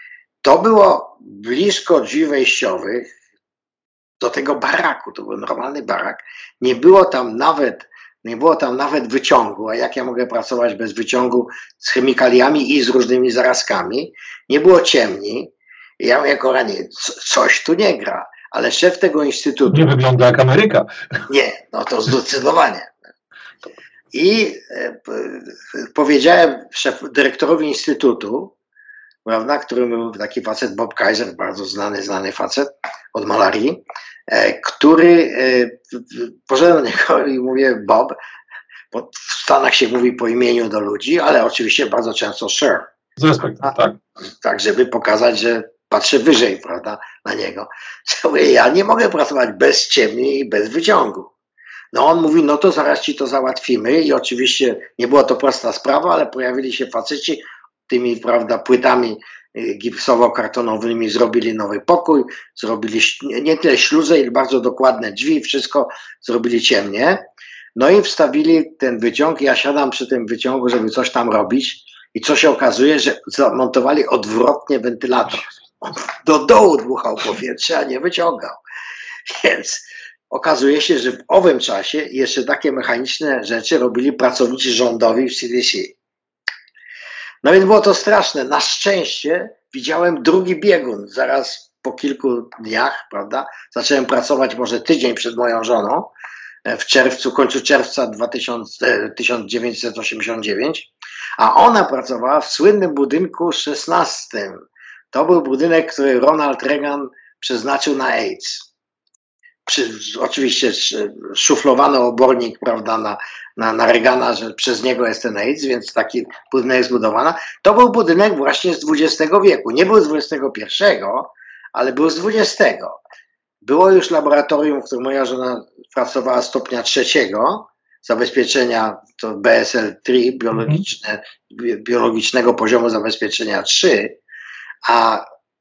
To było blisko drzwi wejściowych do tego baraku, to był normalny barak. Nie było tam nawet nie było tam nawet wyciągu, a jak ja mogę pracować bez wyciągu z chemikaliami i z różnymi zarazkami? Nie było ciemni. I ja mówię, kochanie, coś tu nie gra. Ale szef tego instytutu... Nie wygląda jak Ameryka. Nie, no to zdecydowanie. I e, powiedziałem szef, dyrektorowi instytutu, prawda, który był taki facet, Bob Kaiser, bardzo znany, znany facet od malarii, E, który e, poszedłem do niego i mówię Bob, bo w Stanach się mówi po imieniu do ludzi, ale oczywiście bardzo często sir. Z respektem, tak. Tak, żeby pokazać, że patrzę wyżej, prawda, na niego. Ja nie mogę pracować bez ciemni i bez wyciągu. No on mówi, no to zaraz ci to załatwimy i oczywiście nie była to prosta sprawa, ale pojawili się faceci tymi, prawda, płytami Y, gipsowo-kartonowymi zrobili nowy pokój, zrobili nie tyle śluzę, ile bardzo dokładne drzwi, wszystko zrobili ciemnie. No i wstawili ten wyciąg. Ja siadam przy tym wyciągu, żeby coś tam robić. I co się okazuje, że zamontowali odwrotnie wentylator. On do dołu dmuchał powietrze, a nie wyciągał. Więc okazuje się, że w owym czasie jeszcze takie mechaniczne rzeczy robili pracownicy rządowi w CDC. No więc było to straszne. Na szczęście widziałem drugi biegun zaraz po kilku dniach, prawda? Zacząłem pracować może tydzień przed moją żoną e, w czerwcu, końcu czerwca 2000, 1989, e, a ona pracowała w słynnym budynku 16. To był budynek, który Ronald Reagan przeznaczył na AIDS przy, oczywiście szuflowano obornik prawda, na, na, na Reagana, że przez niego jest ten AIDS, więc taki budynek jest zbudowany. To był budynek właśnie z XX wieku. Nie był z XXI, ale był z XX. Było już laboratorium, w którym moja żona pracowała stopnia trzeciego, zabezpieczenia to BSL-3, biologiczne, biologicznego poziomu zabezpieczenia 3, a